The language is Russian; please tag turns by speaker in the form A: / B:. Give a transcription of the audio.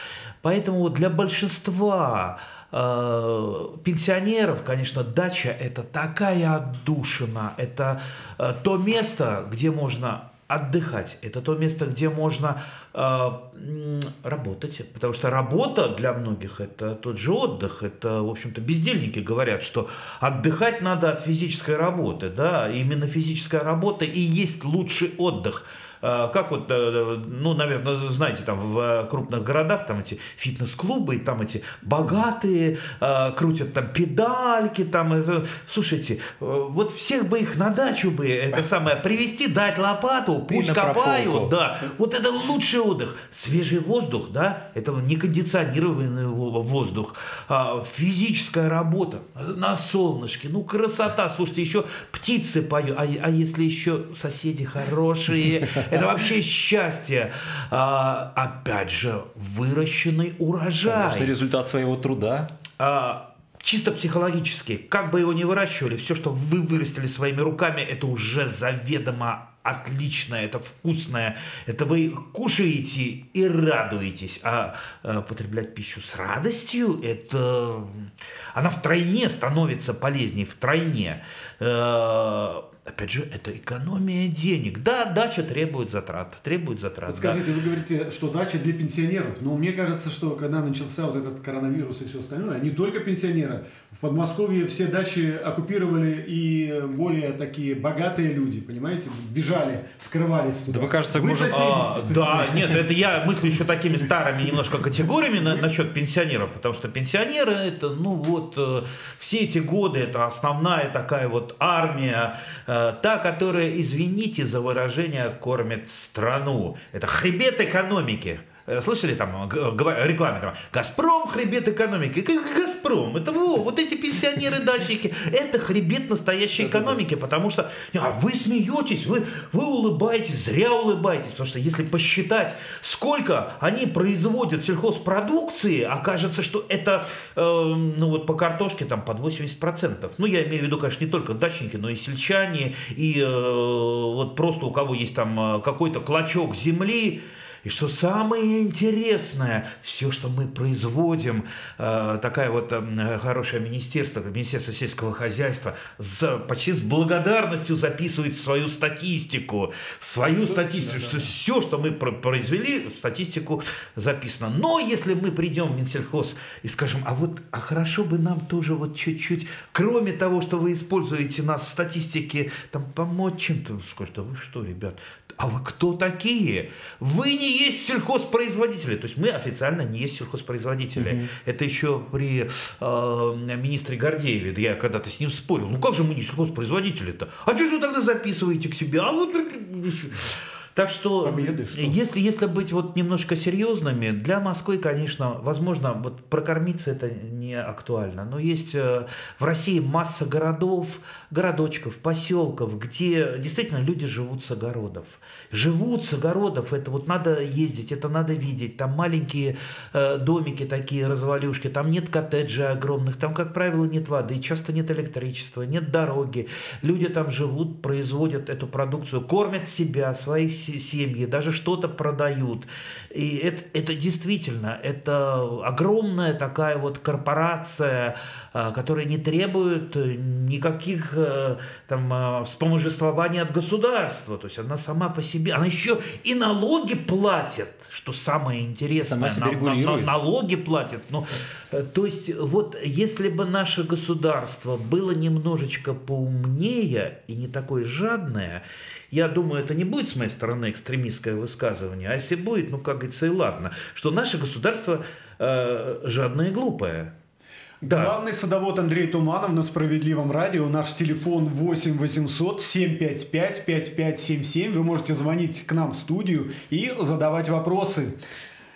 A: Поэтому вот для большинства э, пенсионеров, конечно, дача это такая отдушина, это э, то место, где можно отдыхать. Это то место, где можно э, работать. Потому что работа для многих это тот же отдых. Это, в общем-то, бездельники говорят, что отдыхать надо от физической работы. Да? Именно физическая работа и есть лучший отдых. А, как вот, э, ну, наверное, знаете, там в крупных городах там эти фитнес-клубы, там эти богатые а, крутят там педальки, там, это, слушайте, э, вот всех бы их на дачу бы, это самое, привести, дать лопату, пусть копают, да, вот это лучший отдых, свежий воздух, да, это не кондиционированный воздух, а физическая работа на солнышке, ну, красота, слушайте, еще птицы поют, а, а если еще соседи хорошие, это вообще счастье. А, опять же, выращенный урожай.
B: Конечно, результат своего труда.
A: А, чисто психологически, как бы его ни выращивали, все, что вы вырастили своими руками, это уже заведомо отличное, это вкусное, это вы кушаете и радуетесь. А э, потреблять пищу с радостью, это она втройне становится полезнее, втройне. Э, опять же, это экономия денег. Да, дача требует затрат, требует затрат.
C: Вот скажите, да. вы говорите, что дача для пенсионеров, но мне кажется, что когда начался вот этот коронавирус и все остальное, не только пенсионеры, в Подмосковье все дачи оккупировали и более такие богатые люди, понимаете, бежали, скрывались туда.
B: Да вы, кажется,
C: вы
B: можем...
A: А, да, нет, это я мыслю еще такими старыми немножко категориями на, насчет пенсионеров, потому что пенсионеры это, ну вот, э, все эти годы это основная такая вот армия, э, та, которая, извините за выражение, кормит страну. Это хребет экономики. Э, слышали там рекламе там Газпром хребет экономики. Как Газпром? Это во, вот эти пенсионеры-дачники. Это хребет настоящей экономики, потому что а вы смеетесь, вы, вы улыбаетесь, зря улыбаетесь, потому что если посчитать, сколько они производят сельхозпродукции, окажется, что это, э, ну вот по картошке там под 80%. Ну я имею в виду, конечно, не только дачники, но и сельчане, и э, вот просто у кого есть там э, какой-то клочок земли, И что самое интересное, все, что мы производим, э, такая вот э, хорошее министерство, Министерство сельского хозяйства, за, почти с благодарностью записывает свою статистику, свою статистику, да, что да. все, что мы произвели, в статистику записано. Но если мы придем в Минсельхоз и скажем, а вот а хорошо бы нам тоже вот чуть-чуть, кроме того, что вы используете нас в статистике, там помочь чем-то, скажут, да вы что, ребят, а вы кто такие? Вы не есть сельхозпроизводители. То есть мы официально не есть сельхозпроизводители. Mm-hmm. Это еще при э, министре Гордееве. Я когда-то с ним спорил. Ну как же мы не сельхозпроизводители-то? А что же вы тогда записываете к себе? А вот... Так что, Победы, что? Если, если быть вот немножко серьезными, для Москвы, конечно, возможно, вот прокормиться это не актуально. Но есть э, в России масса городов, городочков, поселков, где действительно люди живут с огородов. Живут с огородов, это вот надо ездить, это надо видеть. Там маленькие э, домики такие, развалюшки, там нет коттеджей огромных, там, как правило, нет воды, часто нет электричества, нет дороги. Люди там живут, производят эту продукцию, кормят себя, своих семьи, даже что-то продают. И это, это действительно, это огромная такая вот корпорация, а, которая не требует никаких э, там вспоможествования от государства. То есть она сама по себе, она еще и налоги платит, что самое интересное.
B: Сама себе на, на, на,
A: налоги платит. Э, то есть вот если бы наше государство было немножечко поумнее и не такое жадное, я думаю, это не будет с моей стороны экстремистское высказывание, а если будет, ну, как говорится, и ладно, что наше государство э, жадное и глупое.
C: Да. Главный садовод Андрей Туманов на Справедливом радио. Наш телефон 8 800 755 5577. Вы можете звонить к нам в студию и задавать вопросы.